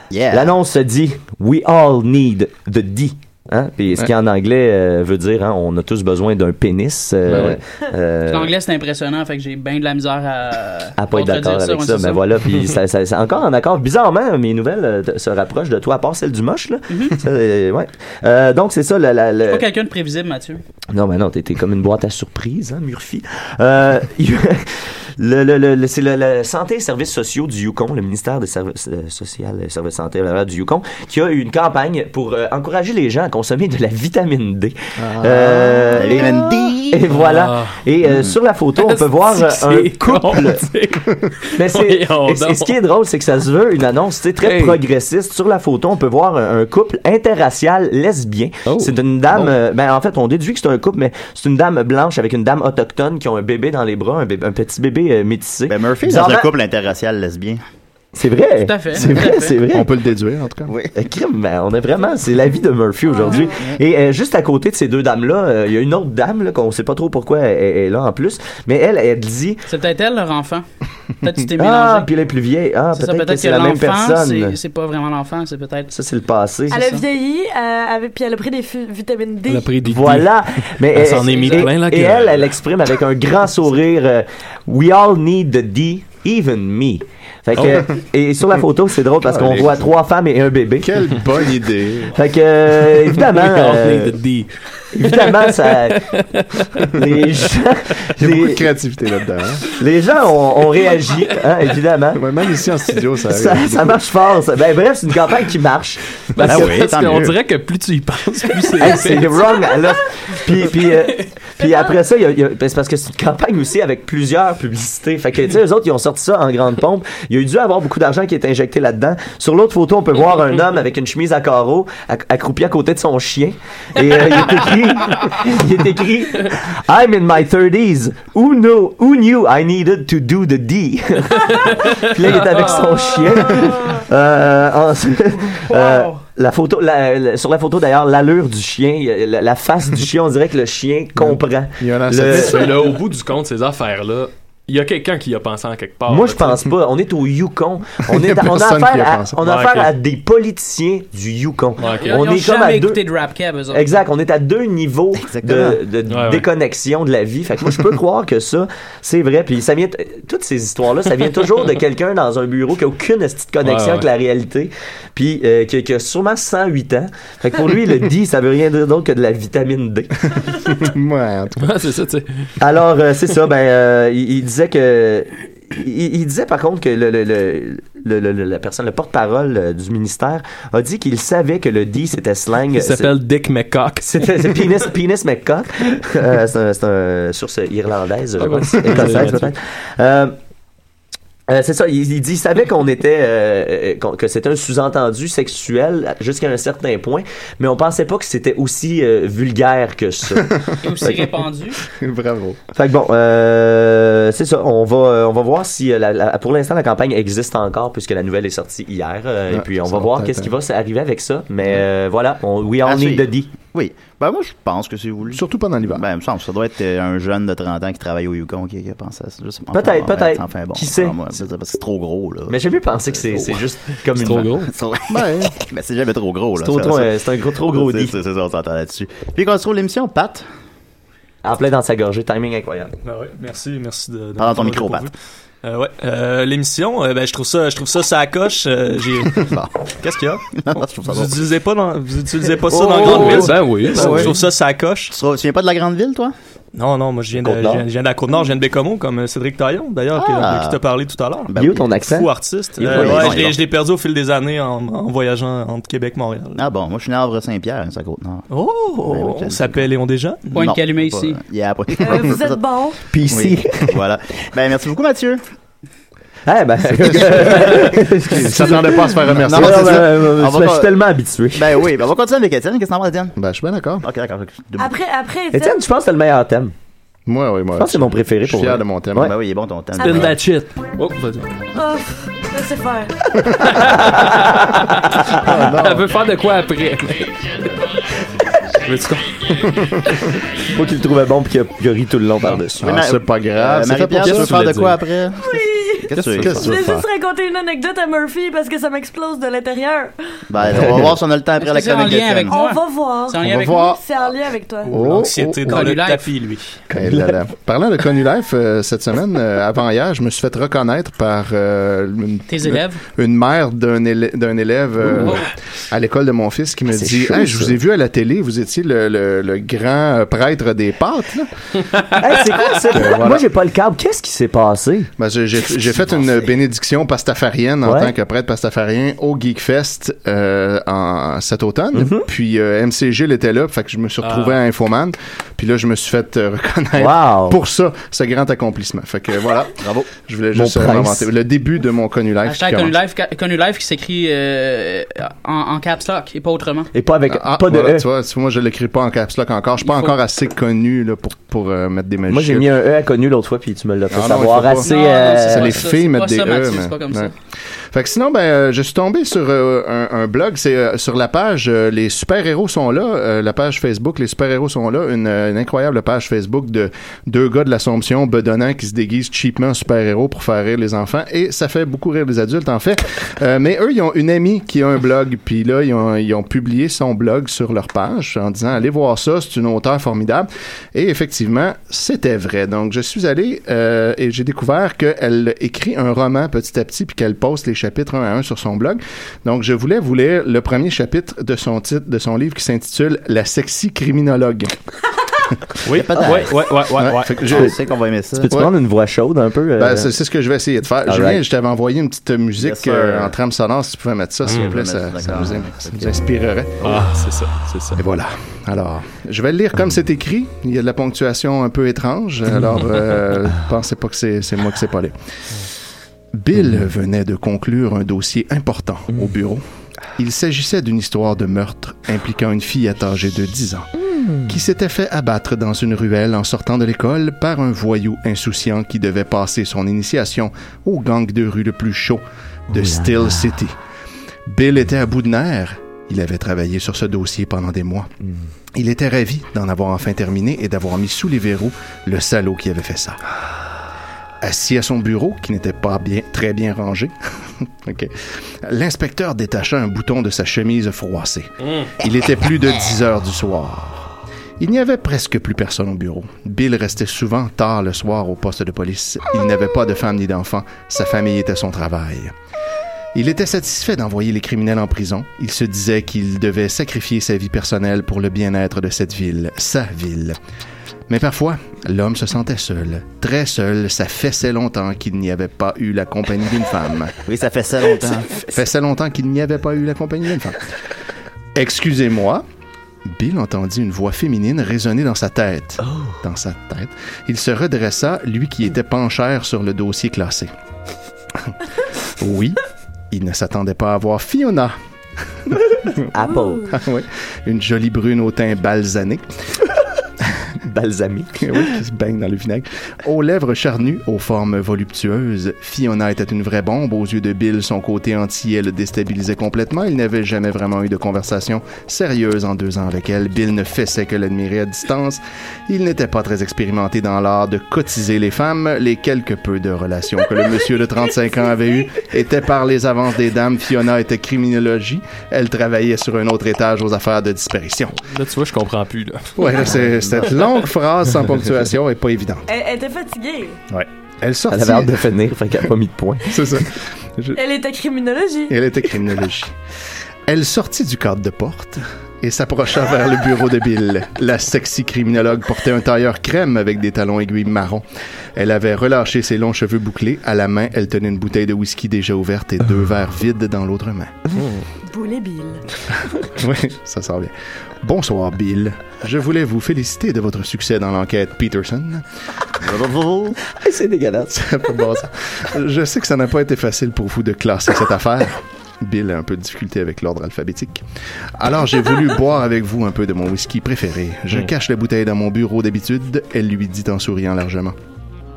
L'annonce dit We all need the D. Hein? Puis ce qui Ouais. en anglais euh, veut dire hein, on a tous besoin d'un pénis. euh, euh, L'anglais, c'est impressionnant, fait que j'ai bien de la misère à. à pas être contredire d'accord avec ouais, ça, c'est mais voilà, puis ça, ça- ça- encore en accord. Bizarrement, mes nouvelles euh, t- se rapprochent de toi, à part celle du moche, là. Ça, euh, ouais. Euh, donc, c'est ça, la, la- la- Pas quelqu'un de prévisible, Mathieu. Non, mais non, t'es t'es comme une boîte à surprise, hein, Murphy. Euh, le, le- le- le- c'est le, le Santé et Services sociaux du Yukon, le ministère des Services euh, sociaux et Services santé blablabla, du Yukon, qui a eu une campagne pour euh, encourager les gens à consommer de la vitamine D. Euh, Ah. et- Vitamine D. Et voilà. Ah. Et euh, sur la photo, Ah, on peut voir euh, un couple. Mais c'est, Voyons et, et ce donc. qui est drôle, c'est que ça se veut une annonce tu sais, très Hey. progressiste. Sur la photo, on peut voir un, un couple interracial lesbien. Oh. C'est une dame, euh, ben, en fait, on déduit que c'est un couple, mais c'est une dame blanche avec une dame autochtone qui ont un bébé dans les bras, un, bébé- un petit bébé euh, métissé. Ben, Murphy est dans un couple interracial lesbien. C'est vrai. Tout à fait, C'est tout à vrai, fait. c'est vrai. On peut le déduire, en tout cas. Oui. on est vraiment, c'est la vie de Murphy aujourd'hui. Et euh, juste à côté de ces deux dames-là, euh, il y a une autre dame, là, qu'on sait pas trop pourquoi elle elle est là en plus, mais elle, elle dit, C'est peut-être elle, leur enfant. Peut-être que tu t'es ah, mélangé. puis elle est plus vieille. Ah, C'est ça, peut-être que c'est la même l'enfant, personne. c'est- c'est pas vraiment l'enfant, c'est peut-être. Ça, c'est le passé. Elle a vieilli, euh, avec- puis elle a pris des fu- vitamines D. Voilà. Mais Elle s'en est mis et, plein, là, Et que- elle, elle exprime avec un grand sourire euh, We all need the D. Even Me. Fait que, Oh. euh, et sur la photo, c'est drôle parce qu'on Calice. voit trois femmes et un bébé. Quelle bonne idée. Fait que, euh, évidemment, We all euh, need the D. évidemment, ça, les gens, Il y a beaucoup de créativité là-dedans. hein. les gens ont, ont réagi, hein, évidemment. même ici en studio, ça ça, arrive. Ben ça marche fort. ça. Ben, bref, c'est une campagne qui marche. Ah Parce, Parce- que- parce qu'on dirait que plus tu y penses, plus c'est. Hey, c'est fait. wrong. là. Puis, puis, euh, puis après ça, il y a- il y a- ben, c'est parce que c'est une campagne aussi avec plusieurs publicités. Fait que, tu sais, eux autres, ils ont sorti ça en grande pompe. Il y a eu dû avoir beaucoup d'argent qui est injecté là-dedans. Sur l'autre photo, on peut voir un homme avec une chemise à carreaux acc- accroupi à côté de son chien. Et euh, il est écrit, il est écrit, I'm in my 30s. Who, know, who knew I needed to do the D? Puis là, il est avec Ah. son chien. Euh, ensuite, euh, la photo, la- la- sur la photo d'ailleurs, l'allure du chien, il y a- la, la face du chien, on dirait que le chien comprend. Le- Mais là, au bout du compte, ces affaires-là, il y a quelqu'un qui y a pensé en quelque part. Moi, je pense pas. On est au Yukon. On, Il y a est à- on a personne qui y affaire, a à, pensé. on a Ouais, affaire ok. à des politiciens du Yukon. Ils On n'ont est comme jamais à deux. écouté de rap cab, eux autres. Exact, on est à deux niveaux de, de ouais. déconnexion de la vie. Fait que moi, je peux croire que ça, c'est vrai. Puis ça vient, t- toutes ces histoires-là, ça vient toujours de quelqu'un dans un bureau qui a aucune petite connexion Ouais, ouais. avec la réalité, puis euh, qui, qui a sûrement 108 ans. Fait que pour lui, le D, ça veut rien dire d'autre que de la vitamine D. ouais, en tout cas. c'est ça, tu sais. Alors, euh, c'est ça. Ben, euh, il, il disait que. Il, il disait par contre que le, le- le- le- le- le- la personne, le porte-parole euh, du ministère, a dit qu'il savait que le D c'était slang. Il s'appelle Dick McCock. C'était c'est Penis, penis McCock. Euh, c'est un- c'est un, source irlandaise, je Ah pense. bon. Écossaise, Là-dessus. peut-être. Euh, euh, c'est ça, il, il dit, il savait qu'on était, euh, euh, qu'on- que c'était un sous-entendu sexuel jusqu'à un certain point, mais on pensait pas que c'était aussi euh, vulgaire que ça. Et aussi Fait que- répandu. Bravo. fait que bon, euh, c'est ça. On va, euh, on va voir si euh, la- la- pour l'instant la campagne existe encore puisque la nouvelle est sortie hier. euh, et Ouais, puis on ça va va voir peut-être, qu'est-ce qui va arriver avec ça. Mais euh, voilà, on, we all À need suivre. the D. Ah, Oui. Ben, moi, je pense que si vous voulez. Surtout pendant l'hiver. Ben, il me semble. Ça doit être euh, un jeune de 30 ans qui travaille au Yukon qui, qui a pensé à ça. Je sais pas. Peut-être, Enfin, peut-être. Enfin, bon. Qui sait? Moi, je veux dire, parce que c'est trop gros, là. Mais j'ai vu penser que c'est c'est juste comme une. Ben, ben, c'est jamais trop gros, là. C'est trop- Ça, trop- ça- euh, c'est un gros- trop gros C'est- dit. C'est c'est ça, on s'entend là-dessus. Puis qu'on se trouve l'émission, Pat. En plein dans sa gorgée, timing incroyable. Ben ouais, merci, merci de. de Prends ton m'avoir micro, dépourvu. Euh, ouais, euh, l'émission, euh, ben, je trouve ça, je trouve ça, ça coche. euh, j'ai- Qu'est-ce qu'il y a ça Vous bon. utilisez pas, dans, vous utilisez pas ça Oh, dans la oh, grande oh, ville ben oui. Je Ben trouve- oui. Je trouve ça, ça coche. Tu te souviens pas de la grande ville, toi Non, non, moi je viens de, je Côte-Nord. viens, je viens de la côte nord, je viens de Bécomo, comme euh, Cédric Taillon d'ailleurs, qui- Ah. qui, t'a parlé tout à l'heure. Ben Il est où oui. ton accent? Fou artiste. Il est Euh, où, il est ouais, bon, je il est l'ai- je l'ai perdu au fil des années en, en voyageant entre Québec et Montréal. Ah bon, moi, je suis né à Havre-Saint-Pierre, ça côte nord. Ben Oh, on s'appelle Léon Desjardins. Point de calumet ici. Euh, vous êtes bon. euh, Puis ici. voilà. Ben, merci beaucoup, Mathieu. Ah ben. Il s'attendait pas à se faire Non, remercier. non, C'est ben, ça. ben, On ben, va je suis pas- tellement habitué. Ben oui, ben, on va continuer avec Étienne. Qu'est-ce que t'en penses, Étienne? Ben, je suis bien d'accord. Ok, d'accord. Après, après, Étienne, je pense que c'est le meilleur thème. Moi, oui, moi. Je pense que c'est mon préféré Je suis pour fier vrai. de mon thème. Ouais. Ben oui, il est bon ton thème. Spin that shit. Oh, vas-y. Oh, laissez faire. Ah, Ah, Elle veut faire de quoi après? Veux-tu Moi qui le trouvais bon puis qu'il a, qu'il a ri tout le long par-dessus. Ah, Oui, mais- c'est pas Euh, grave, c'est fait Marie-Pierre, pour tu ça, veux tu faire de voulais quoi dire. après? Oui. Qu'est-ce que tu Je veux vais faire? juste raconter une anecdote à Murphy parce que ça m'explose de l'intérieur. Ben, on va voir si on a le temps après la Est-ce que c'est en chronique lien avec d'Étienne. moi? On va voir. C'est en lien On On va va avec voir. C'est en lien avec toi. Oh, L'anxiété oh, dans oh. le Connu life. tapis, lui. Eh là là. Parlant de Connulife, euh, cette semaine, euh, avant-hier, je me suis fait reconnaître par euh, une, Tes élèves? une mère d'un élè- d'un élève euh, Ouh. à l'école de mon fils qui me Ah, C'est dit chaud, Hey, Je ça. vous ai vu à la télé, vous étiez le, le- le grand euh, prêtre des pâtes. là. Hey, c'est quoi ça? Euh, voilà. Moi j'ai pas le câble. Qu'est-ce qui s'est passé? Ben, j'ai- j'ai j'ai fait une bénédiction pastafarienne en Ouais. tant que prêtre pastafarienne au Geekfest euh, en, cet automne. Mm-hmm. Puis euh, MCG était là, fait que je me suis retrouvé Ah. à Infoman. Puis là, je me suis fait euh, reconnaître Wow. pour ça, ce grand accomplissement. Fait que voilà. Bravo. Je voulais Mon juste euh, prince. inventer le début de mon connu live. qui Hashtag connu commence. live, ca- connu live qui s'écrit euh, en, en caps lock et pas autrement. Et pas avec Ah, pas de voilà, E. tu vois, tu vois, moi je l'écris pas en caps lock encore. Je suis pas Il faut- encore assez connu là, pour, pour euh, mettre des magiques. Moi j'ai mis un E inconnu l'autre fois puis tu me l'as fait Ah non, savoir il faut pas. assez. Non, non, euh, c'est pas les ça, filles c'est mettent pas des ça, Mathieu, E. c'est mais- pas comme ça. ouais. Fait que sinon, ben, euh, je suis tombé sur euh, un, un blog, c'est euh, sur la page euh, Les super-héros sont là, euh, la page Facebook Les super-héros sont là, une, euh, une incroyable page Facebook de deux gars de l'Assomption bedonnants qui se déguisent cheapement en super-héros pour faire rire les enfants et ça fait beaucoup rire les adultes en fait. Euh, mais eux, ils ont une amie qui a un blog, puis là, ils ont, Hein, ils ont publié son blog sur leur page en disant Allez voir ça, c'est une auteure formidable. Et effectivement, c'était vrai. Donc, je suis allé euh, et j'ai découvert qu'elle écrit écrit un roman petit à petit puis qu'elle poste les chapitres un à un sur son blog. Donc, je voulais vous lire le premier chapitre de son titre, de son livre qui s'intitule La sexy criminologue. Eh, Oui, Peut-être. ouais, ouais, ouais, ouais, ouais. fait que Je sais qu'on va aimer ça. Tu peux-tu Ouais. prendre une voix chaude un peu? euh? Ben, c'est c'est ce que je vais essayer de faire. All Julien, right. je t'avais envoyé une petite musique sir. euh, en trame sonore. Si tu pouvais mettre ça, s'il Mm. vous plaît, Je vais ça, mettre ça, ça d'accord. nous, in- ça nous inspirerait. Ah, c'est ça, c'est ça. Mm. Et voilà. Alors, je vais le lire comme c'est écrit. Il y a de la ponctuation un peu étrange. Alors, euh, pensez pas que c'est c'est moi qui sais pas lire. Bill venait de conclure un dossier important au bureau. Il s'agissait d'une histoire de meurtre impliquant une fillette âgée de 10 ans qui s'était fait abattre dans une ruelle en sortant de l'école par un voyou insouciant qui devait passer son initiation au gang de rue le plus chaud de Still City. Bill était à bout de nerfs. Il avait travaillé sur ce dossier pendant des mois. Il était ravi d'en avoir enfin terminé et d'avoir mis sous les verrous le salaud qui avait fait ça. Assis à son bureau, qui n'était pas bien, très bien rangé, ok, l'inspecteur détacha un bouton de sa chemise froissée. Mm. Il était plus de 10 heures du soir. Il n'y avait presque plus personne au bureau. Bill restait souvent tard le soir au poste de police. Il n'avait pas de femme ni d'enfant. Sa famille était son travail. Il était satisfait d'envoyer les criminels en prison. Il se disait qu'il devait sacrifier sa vie personnelle pour le bien-être de cette ville, sa ville. Mais parfois, l'homme se sentait seul, très seul. Ça fessait longtemps qu'il n'y avait pas eu la compagnie d'une femme. Oui, ça fait ça longtemps. Ça fessait longtemps qu'il n'y avait pas eu la compagnie d'une femme. Excusez-moi. Bill entendit une voix féminine résonner dans sa tête. Oh. Dans sa tête. Il se redressa, lui qui était penchère sur le dossier classé. oui, il ne s'attendait pas à voir Fiona. Apple. Une jolie brune au teint balsané. Balsamique. Eh oui, qui se baigne dans le vinaigre. Aux lèvres charnues, aux formes voluptueuses, Fiona était une vraie bombe. Aux yeux de Bill, son côté entier le déstabilisait complètement. Il n'avait jamais vraiment eu de conversation sérieuse en deux ans avec elle. Bill ne fessait que l'admirer à distance. Il n'était pas très expérimenté dans l'art de cotiser les femmes. Les quelques peu de relations que le monsieur de 35 ans avait eues étaient par les avances des dames. Fiona était criminologie. Elle travaillait sur un autre étage aux affaires de disparition. Là, tu vois, je comprends plus. Là. Ouais, là, c'est- Ah. cette longue phrase sans ponctuation est pas évidente. Elle, elle était fatiguée. Ouais. Elle sortit. Elle avait hâte de finir, fait qu'elle a pas mis de point. C'est ça. Je- Elle était criminologie. Elle était criminologie. Elle sortit du cadre de porte et s'approcha vers le bureau de Bill. La sexy criminologue portait un tailleur crème avec des talons aiguilles marron. Elle avait relâché ses longs cheveux bouclés. À la main, elle tenait une bouteille de whisky déjà ouverte et deux verres vides dans l'autre main. Mmh. Boulet Bill. Oui, ça sort bien. Bonsoir, Bill. Je voulais vous féliciter de votre succès dans l'enquête Peterson. C'est dégueulasse. Je sais que ça n'a pas été facile pour vous de classer cette affaire. Bill a un peu de difficulté avec l'ordre alphabétique. Alors, j'ai voulu boire avec vous un peu de mon whisky préféré. Je Mm. cache la bouteille dans mon bureau d'habitude. Elle lui dit en souriant largement.